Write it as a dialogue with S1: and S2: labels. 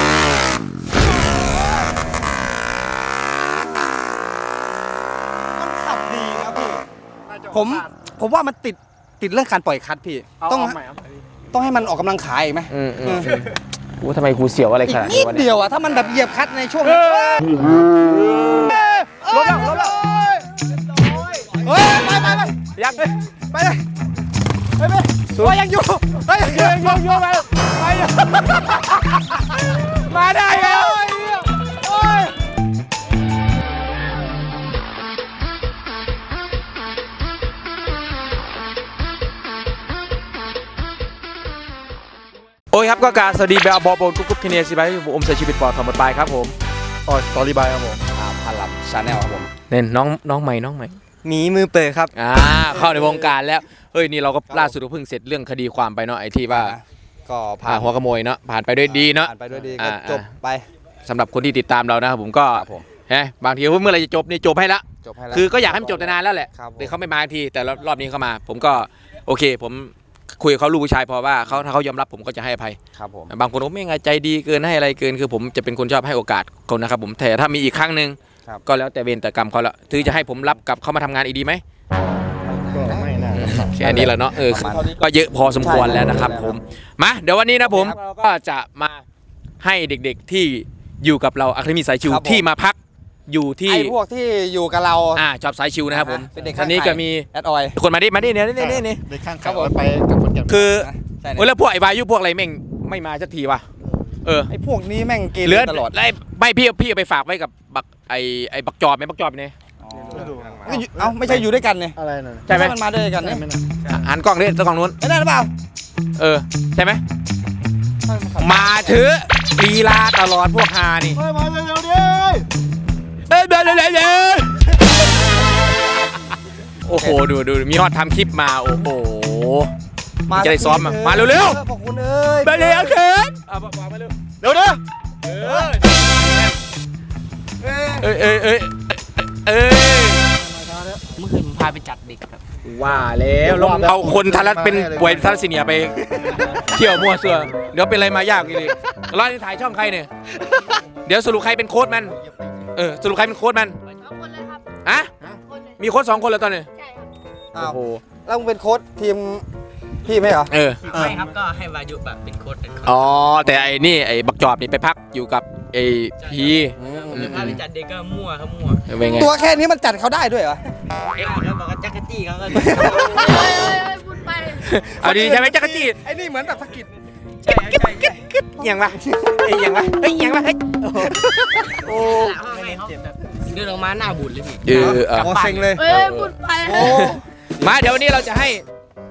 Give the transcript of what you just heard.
S1: มันขับดีครับพี่ ผมผมว่ามันติดติดเรื่องการปล่อยคัดพี่ ต้องต้องให้มันออกกำลังกายอีกไหม
S2: อืมอืมกูทำไมกูเสียวอะไร
S1: อี
S2: ข
S1: ก
S2: นาด
S1: นิ
S2: นี้
S1: ด
S2: วะ
S1: เดี
S2: เนี่ย
S1: ยวอะถ้ามันแบบเหยียบคัดในช่วง
S2: เอ
S1: นั้น
S2: อรถแล้วรถแล้ว
S1: เฮ้ย ไปไปไป
S2: ยังเลย
S1: ไปเลยไป ไปว่ายังอยู่เฮ้ย
S2: เยอะเยอะเยอะไปไปเลยมาได้แล้ว
S1: โอ้ย
S2: โอ้ยครับก็การสวัสดีแบบบอบอลกุ๊กกุ๊กคินเนสิบายผมอมใส่ชีวิตปอดทอมหมดไปครับผม
S3: อ๋อสตอรี่บายครับผม
S1: อ่าพันลับชาแนลครับผม
S2: เน่นน้องน้องใหม่น้องใหม่
S1: หมีมือเปิดครับ
S2: อ่าเข้าในวงการแล้ว เฮ้ยนี่เราก็ล่าสุดก็เพิ่งเสร็จเรื่องคดีความไปเนาะไอ้ที่ว่า
S1: ก็
S2: ผ่าหัวขโมยเนาะผ่านไปด้วยดีเนาะ
S1: ผ่านไปด้วยดี
S2: อ่า
S1: ก็จบไป
S2: สำหรับคนที่ติดตามเรานะครับผมก็
S1: ครับผม
S2: เฮ้ยบางทีว่าเมื่อไหรจะจบนี่จบให้ละ
S1: จบให้แล้ว
S2: คือก็อยากให้มันจบแต่นานแล้วแหละ
S1: ครับผม
S2: แต่เขาไม่มาทีแต่รอบนี้เขามา ผมก็โอเค ผมคุยกับเขาลูกผู้ชายพอว่าเขาถ้าเขายอมรับผมก็จะให้อภัย
S1: ครับผม
S2: บางคนก็ไม่ไงใจดีเกินให้อะไรเกินคือผมจะเป็นคนชอบให้โอกาสคนนะครับผมแต่ถ้ามีอีกครั้งหนึ่ง
S1: ครับ
S2: ก็แล้วแต่เวรแต่กรรมเขาละถือจะให้ผมรับกลับเขามาทำงานอีกดีไหม
S3: ก็ไม่น่าครับ
S2: แค่นี้แหละเนาะเออ
S1: ประมาณนี้
S2: ก็เยอะพอสมควรแล้วนะครับ
S1: ใช่
S2: ผมมาเดี๋ยววันนี้นะผมก็จะมาให้เด็กๆที่อยู่กับเราอะคาเดมีสายชิว
S1: ครับผม
S2: ที่มาพักอยู่ที่
S1: ไอ้พวกที่อยู่กับเรา
S2: อ่าชอบสายชิวนะครับผม
S1: เป็นเด็ก
S2: ท่านนี้ก็มี
S1: แอดออย
S2: คนมาดิมาดิเนี่ยนี่นี่นี่
S3: เด็กข้าง
S1: ครั
S3: ขา
S1: บผม
S3: ไปกับคนแก่น
S2: คือ
S1: ใช่
S2: เออแล้วพวกไอ้วายุพวกอะไรแม่งไม่มาสักทีวะ เออ
S1: ไอ้พวกนี้แม่งเก
S2: เหลื
S1: เร
S2: อ
S1: ตลอด
S2: ไอ้ไม่พี่พี่เอาไปฝากไว้กับบักไอ้ไอ้บักจอบไหมบักจอบเนี่ย
S3: ไม่ดู
S1: ก็อยู่เอ้าไม่ใช่อยู่ด้วยกันเนี่ย
S3: อะไรน่ะ
S2: ใช่ไหม
S1: มันมาด้วยกันเนี่ย
S3: ไม่น่า
S2: หันกล้องดิตะกล้องนู้น
S1: ไม่ได้หรือเปล่า
S2: เออใช่ไหมมาเถอะลีลาตลอดพวกฮานี่
S3: เฮ้ยมาเร็วๆดิ
S2: เอ้ยเดี๋ยวเดี๋ยวเดี๋ยวเดี๋ยวโอ้โหดูดูมีฮอตทำคลิปมาโอ้โห จะได้ซ้อมอะมาเร็วๆ
S1: ขอบคุณเอ้ย
S2: มาเร็วเถิดเอาบอกบอกมาเร็ว
S3: เดี๋ยวเด้อ
S2: เออเอ้ยเอ้ยเอ้ยเอ้ย
S4: เมื่อคืนผมพาไปจัดเด็กครับ
S2: ว่าแล้วลองเอาคนทารัสเป็นป่วยทารัสซีเนียไป เที่ยวมั่วเสือเดี๋ยวเป็นอะไรมายากอีกเลยแล้วนี่ถ่ายช่องใครเนี่ย เดี๋ยวสรุปใครเป็นโค้ดมัน เออสรุปใครเป็นโค้ดมัน
S5: สองคนเลยครับ
S2: อะ
S5: คนเลย
S2: มีโค้ดสองคนแล้วตอนนี้
S5: ใช่ครับ
S1: อ้าว
S2: โอ้โห
S1: แล้วมึงเป็นโค้ชทีม พี่ไหมเหรอ
S2: เออ
S4: ไม่ครับก็ให้วายุแบบเป็นโค้ดเป็นโค้ด
S2: อ๋อ แต่ไอ้นี่ไอ้บักจอบนี่ไปพักอยู่กับไอ้พี
S4: ผมจะพาไปจัดเด็กก็มั่วครับมั่ว
S2: เป็นไง
S1: ตัวแค่นี้มันจัดเขาได้ด้วยเหรอ
S4: เอ็กซ์เขาบอกว่าจักรจี้เขาก็
S5: เฮ้ยเฮ้ยเฮ้ยพูดไป
S2: เอาดีใช่ไหมจักรจี้
S1: ไอ้นี่เหมือนแบบสะกิด
S4: ใช่ใช่ใช่
S2: ยังวะไอ้ยังวะเฮ้ยยังวะเฮ้ยโอ้
S4: ไม่เขาแบบเดินออกมาหน้าบุญเลยพี่
S2: เออเออ
S1: โอเซ็งเลย
S5: เฮ้ยพูดไป
S1: โอ้
S2: มาเดี๋ยววันนี้เราจะให้